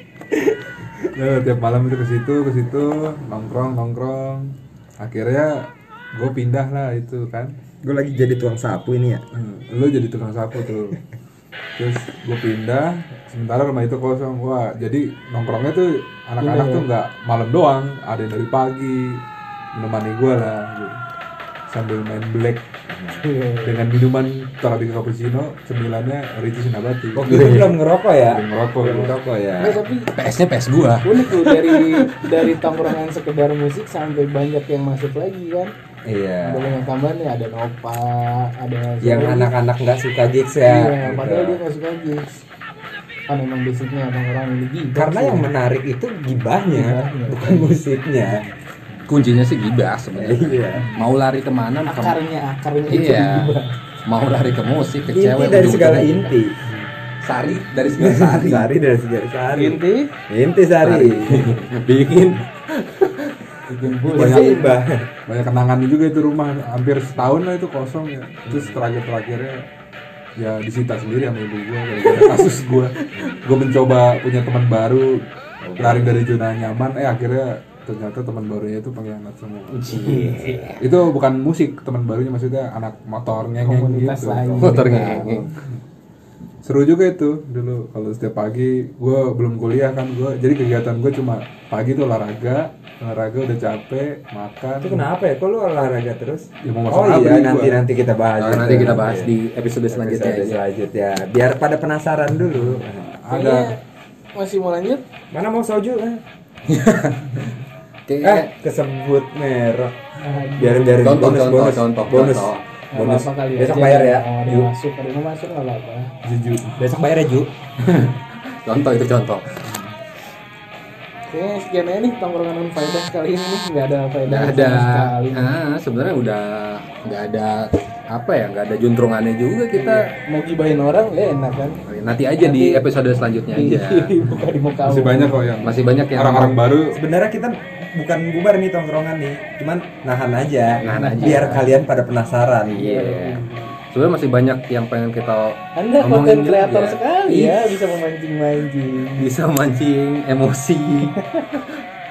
Nah, tiap malam itu ke situ ke situ nongkrong nongkrong akhirnya gue pindah lah itu kan gue lagi jadi tuang sapu ini ya. Hmm, lu jadi tukang sapu tuh terus gue pindah sementara rumah itu kosong wah jadi nongkrongnya tuh anak-anak tuh nggak malam doang ada yang dari pagi menemani gue lah gitu. sambil main black dengan minuman Torabika cappuccino cemilannya Ricci Sinabati Waktu itu belum ngerokok ya? Belum ngerokok, Belum gua. ngerokok ya. Nggak, tapi PS-nya PS gua. unik tuh dari dari tongkrongan sekedar musik sampai banyak yang masuk lagi kan Iya. ada banyak tambahan ya ada Nova ada Yang siapa lagi? anak-anak nggak suka gigs ya. iya, gitu. padahal dia nggak suka gigs kan emang basicnya orang-orang yang gigi Iya. Karena yang menarik itu ya. gibahnya, Gibahnya. bukan musiknya. Kuncinya sih gibah sebenarnya. Iya. Mau lari kemana? ke- akarnya akarnya itu Iya. gibah. Mau lari ke musik, ke Inti cewek. gitu. dari ujung-ujung. segala inti. Sari dari segala sari. Sari dari segala sari. Inti. Inti sari. bikin bikin Banyak bulan gibah. banyak kenangan juga itu rumah hampir setahun lah itu kosong ya terus terakhir terakhirnya ya disita sendiri sama ibu gue gara kasus gue gue mencoba punya teman baru lari dari zona nyaman eh akhirnya ternyata teman barunya itu pengkhianat semua Iya. itu bukan musik teman barunya maksudnya anak motor ngengeng Komunitas gitu lain. Motor ngengeng. seru juga itu dulu kalau setiap pagi gue belum kuliah kan gue jadi kegiatan gue cuma pagi tuh olahraga olahraga udah capek makan Itu kenapa ya? Kok lu olahraga terus? Ya, mau masuk oh iya, abri gua. nanti nanti kita bahas. Nah, nanti kita bahas di episode selanjutnya Episode aja. Iya. selanjutnya. Biar pada penasaran dulu. ada Iya. masih mau lanjut Mana mau soju? Eh, Oke, eh kesebut merek. Aduh, Biarin biarin Contoh, bonus contoh, bonus contoh, bonus. contoh. nggak bonus. apa-apa kali Besok aja. bayar ya. Oh, ada Ju. yang masuk ada yang masuk nggak apa-apa jujur Besok bayar ya, Ju. contoh itu contoh. Kayaknya sekian aja nih tongkrongan non faedah kali ini nih nggak ada faedah Nggak sama ada. sekali. Ah, sebenarnya udah nggak ada apa ya? Nggak ada juntrungannya juga kita. mau gibahin orang ya enak kan Nanti aja di episode selanjutnya Iya. aja. buka di muka masih umum. banyak kok yang Masih banyak yang orang-orang baru Sebenarnya kita bukan bubar nih tongkrongan nih, cuman nahan aja. Nahan aja. Biar kalian pada penasaran. Iya. Sebenarnya masih banyak yang pengen kita anda omongin konten juga. kreator sekali Iya. ya Nah, bisa memancing-mancing Bisa mancing emosi.